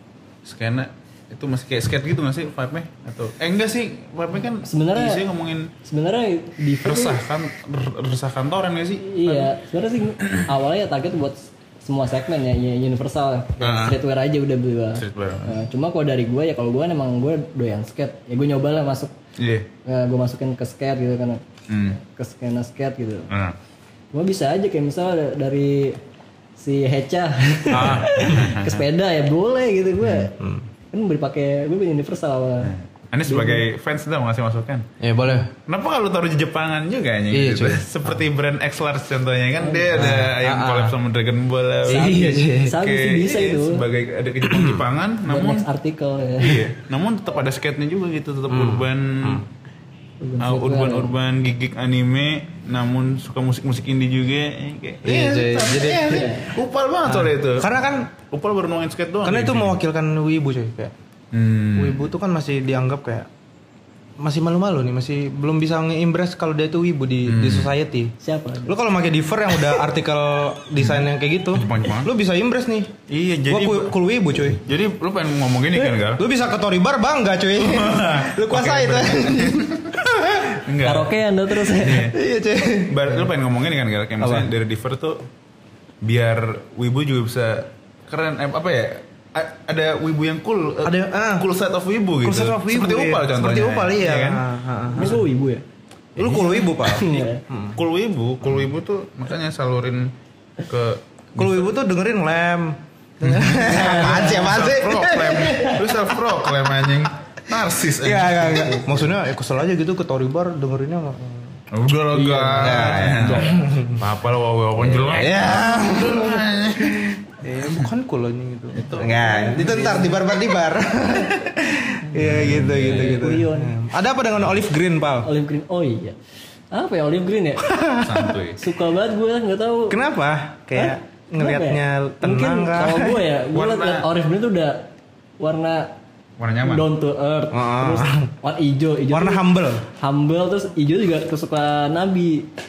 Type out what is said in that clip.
skena itu masih kayak skate gitu nggak sih vibe-nya atau eh enggak sih vibe-nya kan Sebenarnya- isinya ngomongin sebenarnya di resah kan r- resah kantoran gak sih Iya, sebenarnya sih awalnya target buat semua segmen ya, ya universal. Streetwear aja udah beli gua. Streetwear. Nah, cuma kalau dari gue ya kalau gue emang gue doyan skate. Ya gue nyoba lah masuk iya gue masukin ke skate gitu kan hmm. ke skena skate gitu. nah. Cuma bisa aja kayak misalnya da- dari si Hecha Ah. ke sepeda ya boleh gitu gue. Hmm, Kan beri pakai gue beli universal awalnya. Ini sebagai fans udah mau ngasih masukan Iya boleh. Kenapa kalau taruh di Jepangan juga anjing Iya, gitu? cuy. Ah, Seperti brand X large contohnya kan dia ada yang collab sama Dragon Ball lah. Iya, iya. Sabi Oke, sih bisa iya, itu. Sebagai ada ke Jepang Jepangan, Buat namun next artikel ya. iya, namun tetap ada skate-nya juga gitu, tetap Hmm. urban ah, urban urban gigik anime, namun suka musik-musik indie juga. eh, kayak- Iya, cuy. tetap, Jadi- iya, iya. upal banget soalnya itu. Karena kan upal baru nuangin skate doang. karena ya, itu sih. mewakilkan wibu cuy kayak. Hmm. Wibu tuh kan masih dianggap kayak masih malu-malu nih, masih belum bisa nge-impress kalau dia tuh wibu di di society. Siapa? Lu kalau pakai diver yang udah artikel desain yang kayak gitu, Jepang-Jepang. lu bisa impress nih. Iya, Gua jadi ku- cool wibu cuy. jadi lu pengen ngomong gini kan, Gal? Lu bisa ke Toribar bangga cuy. lu kuasai itu. Eh, Enggak. Karaokean tuh terus. iya cuy. Bar, lu pengen ngomongin kan Gal? kayak misalnya dari Diver tuh biar wibu juga bisa keren eh, apa ya? A- ada wibu yang cool, eh, Ada yang- ah. cool side of wibu gitu. Cool side of wibu, Seperti iya. Upal contohnya. Seperti Upal, iya. kan? Ah, ah, Ini gue ibu ya. Lu cool wibu, Pak. Iya. Hmm. Cool wibu, cool wibu tuh makanya salurin ke Cool wibu tuh dengerin lem. Apaan sih, apaan sih? Self-proclaim. Lu self-proclaim anjing. Narsis Iya, anjing. iya, iya. Maksudnya ya kesel aja gitu ke Toribar dengerinnya sama- Udah lah Iya. Gal. Apa lo wawon jelek. Ya. Udah lah, anjing. Eh, bukan cool anjing gitu. Enggak, itu ntar di bar-bar di bar. Iya gitu gitu gitu. Kuyon. Ada apa dengan olive green, Pal? Olive Green. Oh iya. Apa ya Olive Green ya? Santuy. Suka banget gue nggak tahu. Kenapa? Hah? Kayak Kenapa ngelihatnya ya? tenang Mungkin kah? Kalau gue ya, gue Warna- liat Olive Green tuh udah warna Warna nyaman. down to earth. Ah. Terus warna hijau, hijau. Warna tuh humble. humble terus hijau juga kesukaan Nabi.